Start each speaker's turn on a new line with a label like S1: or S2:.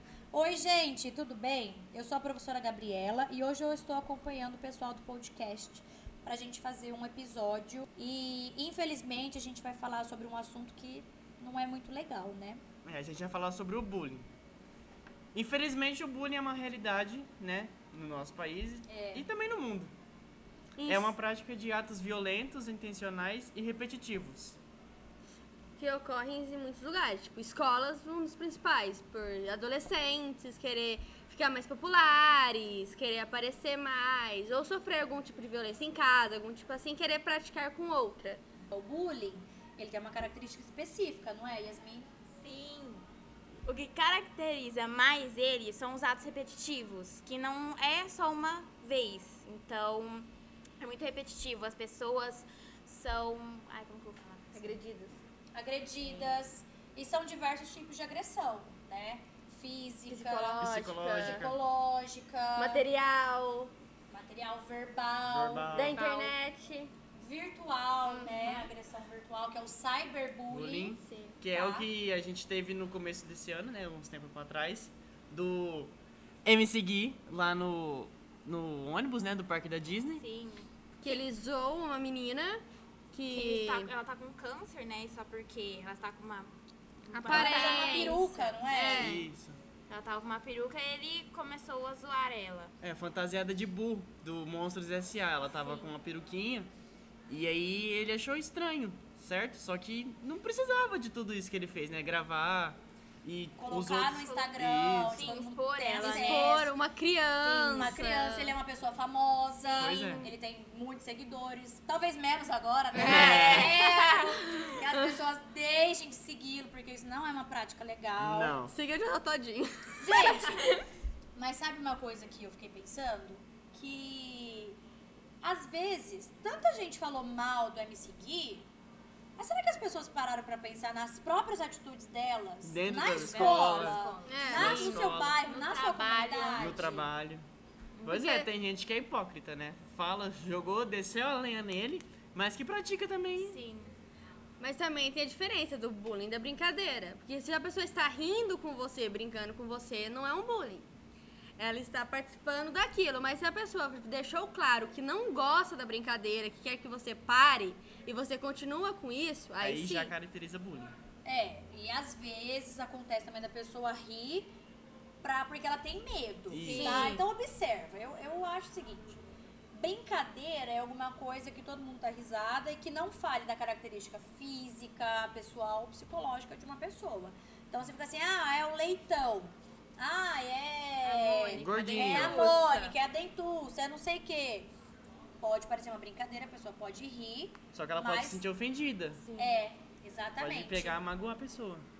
S1: Oi, gente, tudo bem? Eu sou a professora Gabriela e hoje eu estou acompanhando o pessoal do podcast para a gente fazer um episódio. E infelizmente a gente vai falar sobre um assunto que não é muito legal, né?
S2: É, a gente vai falar sobre o bullying. Infelizmente, o bullying é uma realidade, né? No nosso país e também no mundo. É uma prática de atos violentos, intencionais e repetitivos.
S3: Que ocorrem em muitos lugares, tipo escolas, um dos principais, por adolescentes querer ficar mais populares, querer aparecer mais, ou sofrer algum tipo de violência em casa, algum tipo assim, querer praticar com outra.
S1: O bullying, ele tem uma característica específica, não é, Yasmin?
S4: Sim. O que caracteriza mais ele são os atos repetitivos, que não é só uma vez. Então, é muito repetitivo. As pessoas são. Ai, como que eu vou falar?
S3: Agredidas.
S1: Agredidas. E são diversos tipos de agressão, né? Física,
S3: Psicológica.
S2: Psicológica.
S1: psicológica,
S3: Material,
S1: material verbal,
S5: Ah,
S2: Verbal.
S3: da internet.
S1: virtual, né? Agressão virtual, que é o cyberbullying.
S2: Bullying, que é
S1: Tá.
S2: o que a gente teve no começo desse ano, né? Uns tempos pra trás, do MC Gui lá no, no ônibus, né? Do parque da Disney.
S4: Sim.
S3: Que ele zoou uma menina que.
S4: Que tá- ela tá com câncer, né? E Só porque ela tá com uma.
S3: Aparece.
S1: Tá uma peruca, não é?
S2: Isso.
S4: Ela tava com uma peruca e ele começou a zoar ela.
S2: É, fantasiada de Boo, do Monstros S.A. Ela tava com uma peruquinha. E aí ele achou estranho, certo? Só que não precisava de tudo isso que ele fez, né? Gravar e os
S1: Colocar
S2: outros...
S1: no Instagram,
S2: Isso.
S4: Sim,
S1: todo mundo
S4: expor
S1: tem
S4: ela, né?
S1: acesso.
S3: Expor uma criança.
S1: Uma criança, ele é uma pessoa famosa,
S2: Pois é.
S1: ele tem muitos seguidores, talvez menos agora, né? É. Que as pessoas deixem de segui-lo, porque isso não é uma prática legal.
S2: Não.
S3: Siga de lá todinho.
S1: Gente, mas sabe uma coisa que eu fiquei pensando? Que às vezes, tanta gente falou mal do MC Gui, mas será que as pessoas pararam pra pensar nas próprias atitudes delas?
S2: Dentro
S1: na
S2: da
S1: escola,
S2: escola.
S3: É.
S1: na-
S2: Na
S1: no seu
S2: escola.
S1: bairro,
S4: No
S1: na sua
S4: trabalho.
S1: comunidade.
S2: No trabalho. Pois é,
S3: Porque-
S2: tem gente que é hipócrita, né? Fala, jogou, desceu a lenha nele, mas que pratica também.
S4: Sim.
S3: Mas também tem a diferença do bullying da brincadeira. Porque se a pessoa está rindo com você, brincando com você, não é um bullying. Ela está participando daquilo, mas se a pessoa deixou claro que não gosta da brincadeira, que quer que você pare e você continua com isso, aí,
S2: Aí
S3: sim.
S2: já caracteriza bullying.
S1: É, e às vezes acontece também da pessoa rir pra, porque ela tem medo.
S2: Sim.
S1: Tá? Então observa, eu, eu acho o seguinte. Brincadeira é alguma coisa que todo mundo tá risada e que não fale da característica física, pessoal, psicológica de uma pessoa. Então você fica assim, ah, é o leitão. Ah,
S3: A
S1: é.
S3: Mônica,
S2: Gordinho.
S1: É a
S3: dentuça.
S1: Mônica, é a dentuça, é não sei o quê. Pode parecer uma brincadeira, a pessoa pode rir.
S2: Só que ela pode
S1: Mas-
S2: se sentir ofendida.
S1: É,
S2: Pode
S1: exatamente.
S2: pegar, magoar a pessoa.